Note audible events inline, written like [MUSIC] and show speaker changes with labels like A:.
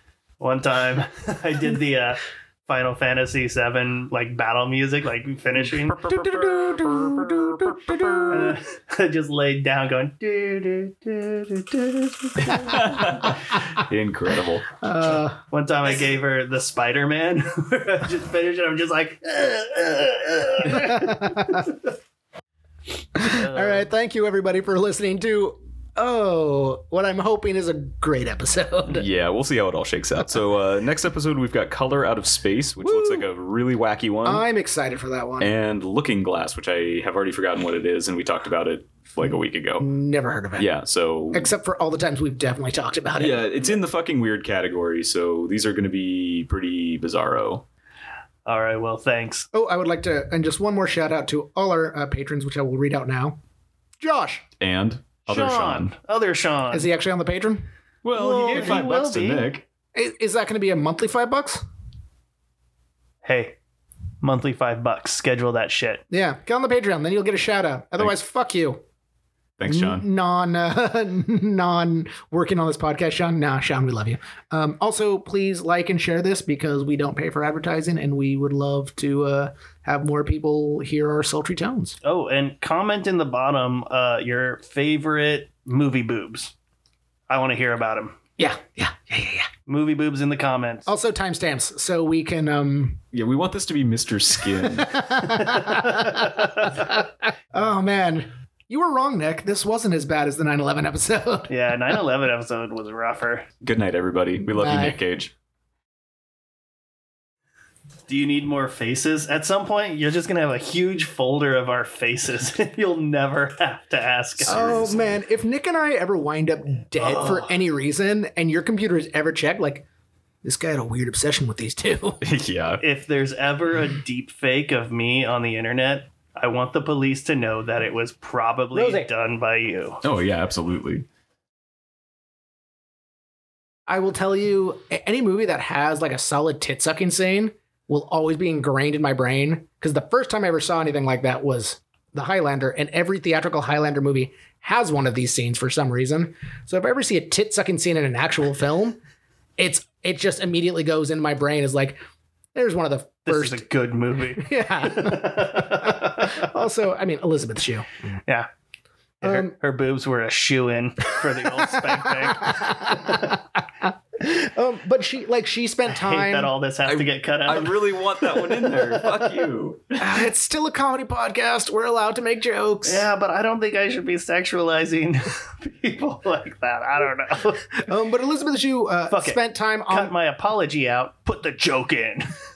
A: one time [LAUGHS] I did the uh Final Fantasy VII like battle music,
B: [LAUGHS]
A: like finishing. [LAUGHS] And I just laid down going "Do, do, do, do, do, do."
C: Incredible.
B: Uh,
A: one time I gave her the Spider Man where [LAUGHS] I just finished and I'm just like "Uh, uh, uh."
B: all right, thank you everybody for listening to. Oh, what I'm hoping is a great episode.
C: Yeah, we'll see how it all shakes out. So uh, next episode we've got Color Out of Space, which looks like a really wacky one,
B: I'm excited for that one.
C: and Looking Glass, which I have already forgotten what it is, and we talked about it like a week ago.
B: Never heard of it.
C: Yeah, so
B: Except for all the times we've definitely talked about it.
C: yeah, it's in the fucking weird category. So these are going to be pretty bizarro.
A: All right, well thanks.
B: Oh, I would like to, and just one more shout out to all our uh, patrons, which I will read out now. Josh,
C: And other Sean.
A: Other Sean.
B: is he actually on the patron?
C: Well,
A: Well,
C: he gave
A: he
C: five
A: will
C: bucks to
A: be.
C: Nick.
B: Is, is that going to be a monthly five bucks?
A: hey, monthly five bucks. Schedule that shit.
B: Yeah, get on the Patreon, then you'll get a shout out. Otherwise, fuck you.
C: Thanks,
B: Mm.
C: Sean.
B: Non, uh, [LAUGHS] non working on this podcast, Sean. Nah, Sean, we love you. Um, also, please like and share this because we don't pay for advertising, and we would love to uh, have more people hear our sultry tones.
A: Oh, and comment in the bottom uh, your favorite movie boobs. I want to hear about them.
B: Yeah, yeah, yeah, yeah. yeah.
A: Movie boobs in the comments.
B: Also, timestamps, so we can. um [LAUGHS]
C: Yeah, we want this to be Mr. Skin.
B: Oh man, you were wrong, Nick. This wasn't as bad as the 9/11 episode.
A: yeah,
B: [LAUGHS]
A: 9 11 episode was rougher.
C: Good night, everybody. We love you,
B: Bye.
C: Nick Cage. [LAUGHS]
A: Do you need more faces? At some point, you're just going to have a huge folder of our faces. [LAUGHS] You'll never have to ask us.
B: Oh man, if Nick and I ever wind up dead for any reason, and your computer is ever checked, like this guy had a weird obsession with these two. [LAUGHS]
C: yeah.
A: If there's ever a deep fake of me on the internet, I want the police to know that it was probably
B: Rosie.
A: done by you.
C: Oh, yeah, absolutely.
B: I will tell you, a- any movie that has like a solid tit sucking scene will always be ingrained in my brain because the first time I ever saw anything like that was the Highlander, and every theatrical Highlander movie has one of these scenes for some reason. So if I ever see a tit sucking scene in an actual film, it's it just immediately goes in my brain as like, there's one of the
A: This
B: first.
A: is a
B: [LAUGHS]
A: good movie.
B: yeah.
A: [LAUGHS]
B: also, I mean Elizabeth Shue.
A: Yeah.
B: Um,
A: Her, her boobs were a shoe in for the old
B: [LAUGHS]
A: spank bank.
B: Um, but she like she spent
A: I
B: time.
A: hate that all this has to get cut
C: I
A: out.
C: really want that one in there. Fuck you.
B: Ah, it's still a comedy podcast. We're allowed to make jokes.
A: [LAUGHS] yeah, but I don't think I should be sexualizing [LAUGHS] people like that. I don't know. Um,
B: Um, but Elizabeth Shue uh,
A: Fuck it.
B: spent time
A: [LAUGHS] Cut
B: on.
A: my apology out. Put the joke in. [LAUGHS]